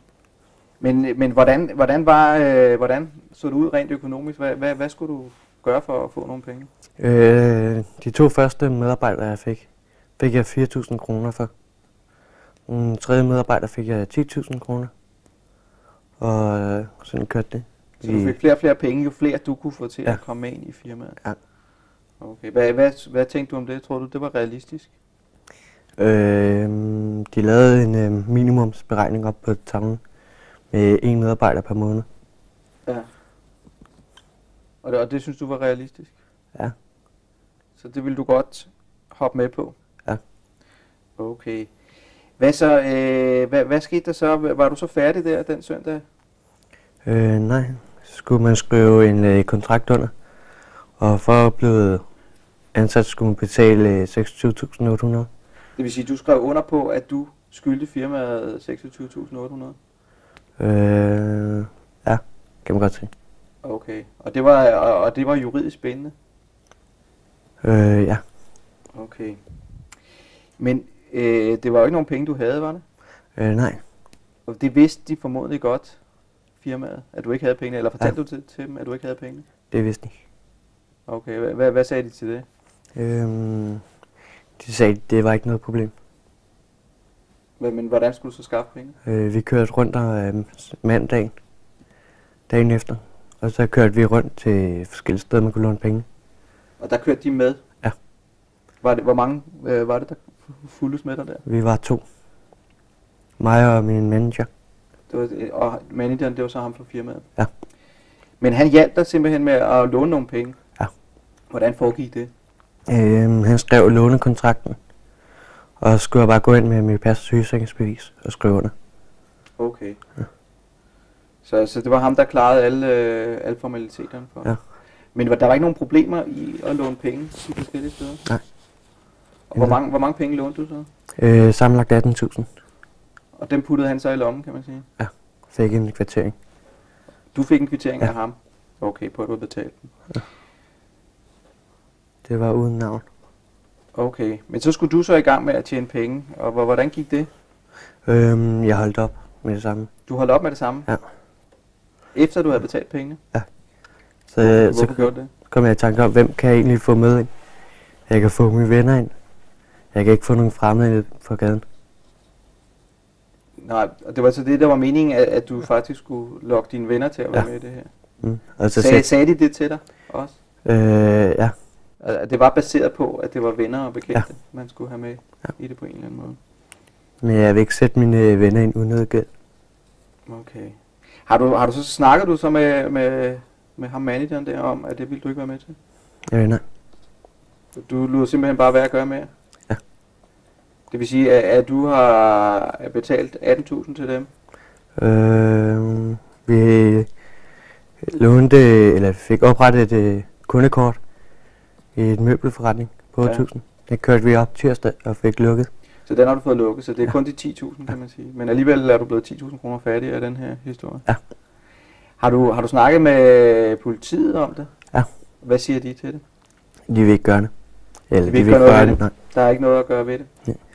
Men, men hvordan, hvordan, var, øh, hvordan så det ud rent økonomisk? Hvad, hvad, hvad skulle du gøre for at få nogle penge? Øh, de to første medarbejdere, jeg fik, fik jeg 4.000 kroner for. Den tredje medarbejder fik jeg 10.000 kroner. Og øh, sådan kørte det. Så du fik flere og flere penge, jo flere du kunne få til Ja. at komme ind i firmaet? Ja. Okay. Hvad, hvad, hvad tænkte du om det? Tror du, det var realistisk? Øh, de lavede en øh, minimumsberegning op på tavlen med en medarbejder per måned. Ja. Og det, og det synes du var realistisk? Ja. Så det ville du godt hoppe med på? Ja. Okay. Hvad så, øh, hvad, hvad skete der så? Var du så færdig der den søndag? Øh, nej, så skulle man skrive en øh, kontrakt under. Og for at blive ansat skulle man betale øh, 26.800. Det vil sige, du skrev under på, at du skyldte firmaet 26.800? Øh, ja, kan man godt sige. Okay. Og det var, og, og det var juridisk bindende? Øh, ja. Okay. Men øh, det var jo ikke nogen penge, du havde, var det? Øh, nej. Og det vidste de formodentlig godt, firmaet, at du ikke havde penge, eller fortalte Ja. du til, til dem, at du ikke havde penge? Det vidste de. Okay, hvad, hvad, sagde de til det? Øhm, de sagde, det var ikke noget problem. Men, men hvordan skulle du så skaffe penge? Øh, vi kørte rundt der øh, mandagen, dagen efter, Og så kørte vi rundt til forskellige steder, man kunne låne penge. Og der kørte de med? Ja. Var det, hvor mange øh, var det, der fulgtes med dig der? Vi var to. Mig og min manager. Det var, og manageren, det var så ham fra firmaet? Ja. Men han hjalp dig simpelthen med at låne nogle penge? Ja. Hvordan foregik det? Øhm, han skrev lånekontrakten. Og så skulle jeg bare gå ind med mit pas og sygesikringsbevis og skrive under. Okay. Ja. Så, så det var ham, der klarede alle, øh, alle formaliteterne for Ja. Men der var ikke nogen problemer i at låne penge de forskellige steder? Nej. Og hvor mange, hvor mange penge lånte du så? Øh, sammenlagt 18.000. Og dem puttede han så i lommen, kan man sige? Fik en kvartering. Du fik en kvittering Ja. af ham? Okay, på at du havde betalt den. Det var uden navn. Okay, men så skulle du så i gang med at tjene penge, og hvor- hvordan gik det? Øhm, jeg holdt op med det samme. Du holdt op med det samme? Ja. Efter du havde betalt pengene? Så, Hvorfor, så hvorfor gjorde det? kom jeg i tanke om, hvem kan jeg egentlig få med ind? Jeg kan få mine venner ind. Jeg kan ikke få nogen fremmede ind på gaden. Nej, og det var så det, der var meningen, at, at du faktisk skulle lokke dine venner til at være Ja. med i det her. Mm. Og så Sagde, sagde, sagde de det til dig også? øh, ja, At det var baseret på, at det var venner og bekendte, Ja. man skulle have med Ja. i det på en eller anden måde? men jeg vil ikke sætte mine øh, venner ind uden noget gæld. Okay. Har du, har du så snakket du så med, med, med ham manageren der om, at det ville du ikke være med til? Jeg venner. Du lurer simpelthen bare være at gøre med? Ja. Det vil sige, at, at du har betalt 18.000 til dem? Øh, vi lånte, eller fik oprettet et øh, kundekort i et møbelforretning på Ja. 8.000. Det kørte vi op tirsdag og fik lukket. Så den har du fået lukket, så det er Ja. kun de 10.000, kan man sige. Men alligevel er du blevet 10.000 kroner fattig af den her historie. Ja. Har du, har du snakket med politiet om det? Ja. Hvad siger de til det? De vil ikke gøre det. Eller De vil ikke gøre noget ved det? Nej. Der er ikke noget at gøre ved det? Ja.